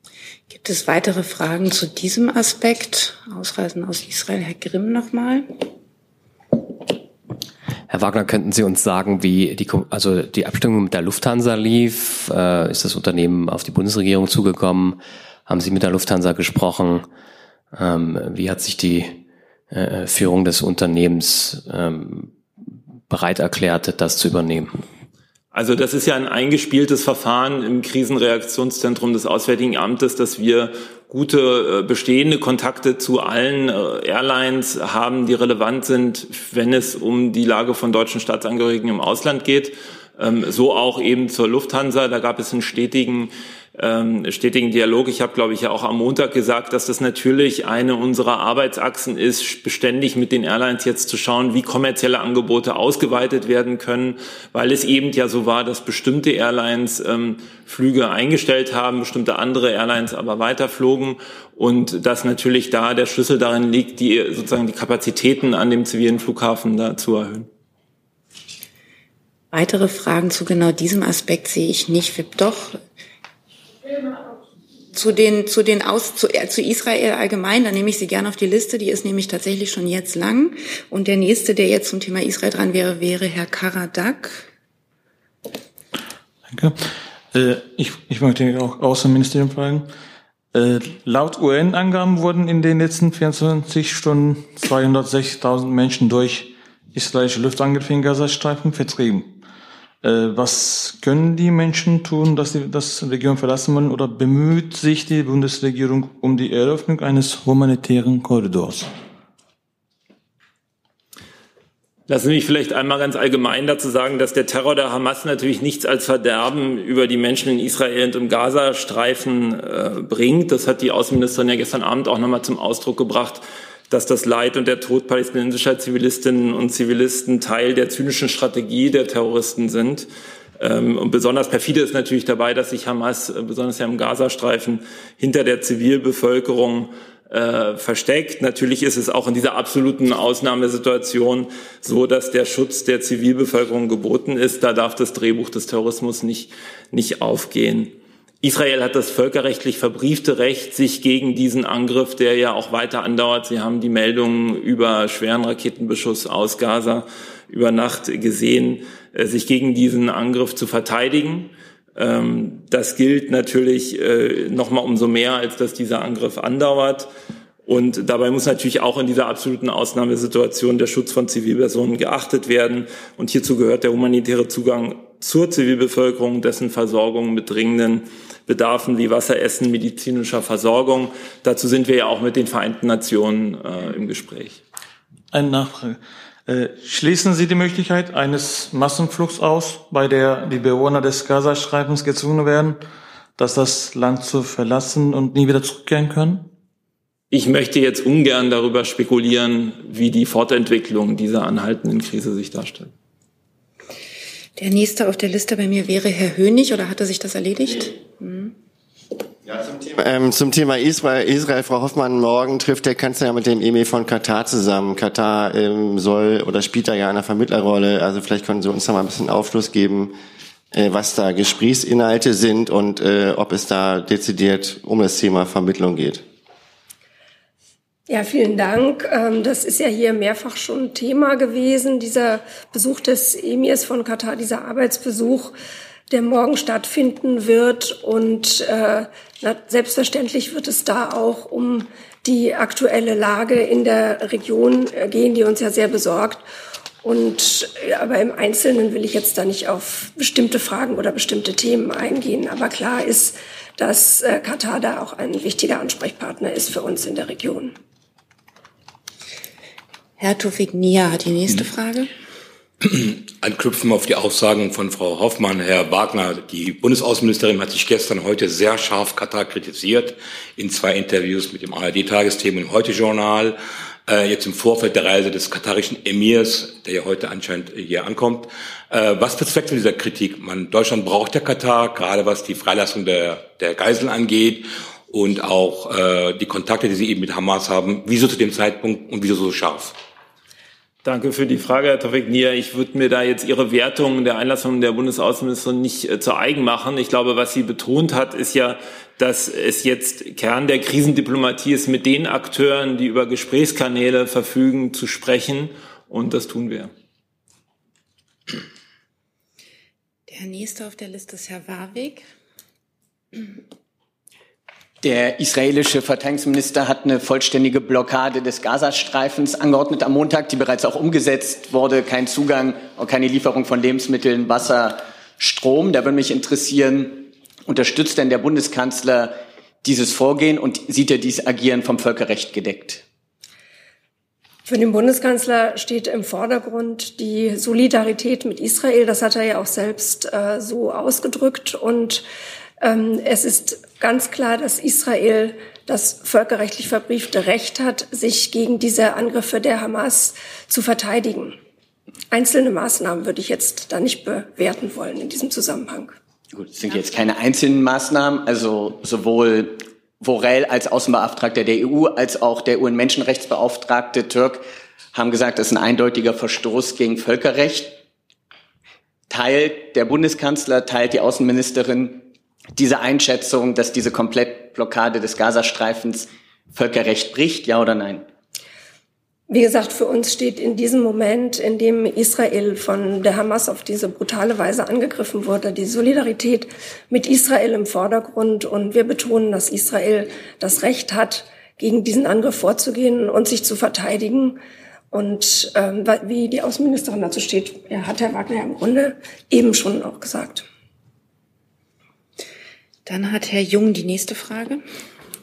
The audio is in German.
Gibt es weitere Fragen zu diesem Aspekt? Ausreisen aus Israel, Herr Grimm nochmal. Herr Wagner, könnten Sie uns sagen, wie die, also die Abstimmung mit der Lufthansa lief? Äh, ist das Unternehmen auf die Bundesregierung zugekommen? Haben Sie mit der Lufthansa gesprochen? Ähm, wie hat sich die äh, Führung des Unternehmens ähm, bereit erklärt, das zu übernehmen? Also das ist ja ein eingespieltes Verfahren im Krisenreaktionszentrum des Auswärtigen Amtes, dass wir gute bestehende Kontakte zu allen Airlines haben, die relevant sind, wenn es um die Lage von deutschen Staatsangehörigen im Ausland geht. Ähm, so auch eben zur Lufthansa. Da gab es einen stetigen ähm, stetigen Dialog. Ich habe, glaube ich, ja auch am Montag gesagt, dass das natürlich eine unserer Arbeitsachsen ist, beständig mit den Airlines jetzt zu schauen, wie kommerzielle Angebote ausgeweitet werden können, weil es eben ja so war, dass bestimmte Airlines ähm, Flüge eingestellt haben, bestimmte andere Airlines aber weiterflogen und dass natürlich da der Schlüssel darin liegt, die sozusagen die Kapazitäten an dem zivilen Flughafen da zu erhöhen. Weitere Fragen zu genau diesem Aspekt sehe ich nicht. Doch zu den, zu den Aus, zu, äh, zu Israel allgemein, da nehme ich Sie gerne auf die Liste, die ist nämlich tatsächlich schon jetzt lang. Und der nächste, der jetzt zum Thema Israel dran wäre, wäre Herr Karadak. Danke. Äh, ich, ich möchte auch Außenministerium fragen. Äh, laut UN-Angaben wurden in den letzten 24 Stunden 260.000 Menschen durch israelische Luftangriffe in Gazastreifen vertrieben. Äh, was können die Menschen tun, dass sie das Region verlassen wollen oder bemüht sich die Bundesregierung um die Eröffnung eines humanitären Korridors? Lassen Sie mich vielleicht einmal ganz allgemein dazu sagen, dass der Terror der Hamas natürlich nichts als Verderben über die Menschen in Israel und im Gazastreifen äh, bringt. Das hat die Außenministerin ja gestern Abend auch nochmal zum Ausdruck gebracht dass das Leid und der Tod palästinensischer Zivilistinnen und Zivilisten Teil der zynischen Strategie der Terroristen sind. Ähm, und besonders perfide ist natürlich dabei, dass sich Hamas, äh, besonders ja im Gazastreifen, hinter der Zivilbevölkerung äh, versteckt. Natürlich ist es auch in dieser absoluten Ausnahmesituation so, dass der Schutz der Zivilbevölkerung geboten ist. Da darf das Drehbuch des Terrorismus nicht, nicht aufgehen. Israel hat das völkerrechtlich verbriefte Recht, sich gegen diesen Angriff, der ja auch weiter andauert, Sie haben die Meldungen über schweren Raketenbeschuss aus Gaza über Nacht gesehen, äh, sich gegen diesen Angriff zu verteidigen. Ähm, das gilt natürlich äh, noch mal umso mehr, als dass dieser Angriff andauert. Und dabei muss natürlich auch in dieser absoluten Ausnahmesituation der Schutz von Zivilpersonen geachtet werden. Und hierzu gehört der humanitäre Zugang zur Zivilbevölkerung, dessen Versorgung mit dringenden Bedarfen wie Wasser, Essen, medizinischer Versorgung. Dazu sind wir ja auch mit den Vereinten Nationen äh, im Gespräch. Eine Nachfrage. Äh, schließen Sie die Möglichkeit eines Massenfluchts aus, bei der die Bewohner des Gazastreifens gezwungen werden, dass das Land zu verlassen und nie wieder zurückkehren können? Ich möchte jetzt ungern darüber spekulieren, wie die Fortentwicklung dieser anhaltenden Krise sich darstellt. Der nächste auf der Liste bei mir wäre Herr Hönig, oder hatte sich das erledigt? Ja, zum Thema, ähm, zum Thema Israel, Israel, Frau Hoffmann, morgen trifft der Kanzler mit dem Emir von Katar zusammen. Katar ähm, soll oder spielt da ja eine Vermittlerrolle. Also vielleicht können Sie uns da mal ein bisschen Aufschluss geben, äh, was da Gesprächsinhalte sind und äh, ob es da dezidiert um das Thema Vermittlung geht. Ja, vielen Dank. Ähm, das ist ja hier mehrfach schon Thema gewesen, dieser Besuch des Emirs von Katar, dieser Arbeitsbesuch, der morgen stattfinden wird. Und äh, selbstverständlich wird es da auch um die aktuelle Lage in der Region äh, gehen, die uns ja sehr besorgt. Und aber im Einzelnen will ich jetzt da nicht auf bestimmte Fragen oder bestimmte Themen eingehen. Aber klar ist, dass äh, Katar da auch ein wichtiger Ansprechpartner ist für uns in der Region. Herr Tufik Nia hat die nächste mhm. Frage. Anknüpfen auf die Aussagen von Frau Hoffmann, Herr Wagner. Die Bundesaußenministerin hat sich gestern heute sehr scharf Katar kritisiert in zwei Interviews mit dem ARD-Tagesthema im Heute-Journal. Äh, jetzt im Vorfeld der Reise des katarischen Emirs, der ja heute anscheinend hier ankommt. Äh, was bezweckt dieser Kritik? Man, Deutschland braucht ja Katar, gerade was die Freilassung der, der Geiseln angeht und auch äh, die Kontakte, die Sie eben mit Hamas haben. Wieso zu dem Zeitpunkt und wieso so scharf? Danke für die Frage, Herr Tawik Nia. Ich würde mir da jetzt Ihre Wertung der Einlassung der Bundesaußenministerin nicht äh, zu eigen machen. Ich glaube, was sie betont hat, ist ja, dass es jetzt Kern der Krisendiplomatie ist, mit den Akteuren, die über Gesprächskanäle verfügen, zu sprechen. Und das tun wir. Der nächste auf der Liste ist Herr Warwick. Der israelische Verteidigungsminister hat eine vollständige Blockade des Gazastreifens angeordnet am Montag, die bereits auch umgesetzt wurde. Kein Zugang und keine Lieferung von Lebensmitteln, Wasser, Strom. Da würde mich interessieren, unterstützt denn der Bundeskanzler dieses Vorgehen und sieht er dieses Agieren vom Völkerrecht gedeckt? Für den Bundeskanzler steht im Vordergrund die Solidarität mit Israel. Das hat er ja auch selbst äh, so ausgedrückt. Und es ist ganz klar, dass Israel das völkerrechtlich verbriefte Recht hat, sich gegen diese Angriffe der Hamas zu verteidigen. Einzelne Maßnahmen würde ich jetzt da nicht bewerten wollen in diesem Zusammenhang. Gut, es sind jetzt keine einzelnen Maßnahmen, also sowohl Borrell als Außenbeauftragter der EU als auch der UN-Menschenrechtsbeauftragte Türk haben gesagt, das ist ein eindeutiger Verstoß gegen Völkerrecht. Teilt der Bundeskanzler, teilt die Außenministerin diese Einschätzung, dass diese Komplettblockade des Gazastreifens Völkerrecht bricht, ja oder nein? Wie gesagt, für uns steht in diesem Moment, in dem Israel von der Hamas auf diese brutale Weise angegriffen wurde, die Solidarität mit Israel im Vordergrund. Und wir betonen, dass Israel das Recht hat, gegen diesen Angriff vorzugehen und sich zu verteidigen. Und ähm, wie die Außenministerin dazu steht, ja, hat Herr Wagner ja im Grunde eben schon auch gesagt. Dann hat Herr Jung die nächste Frage.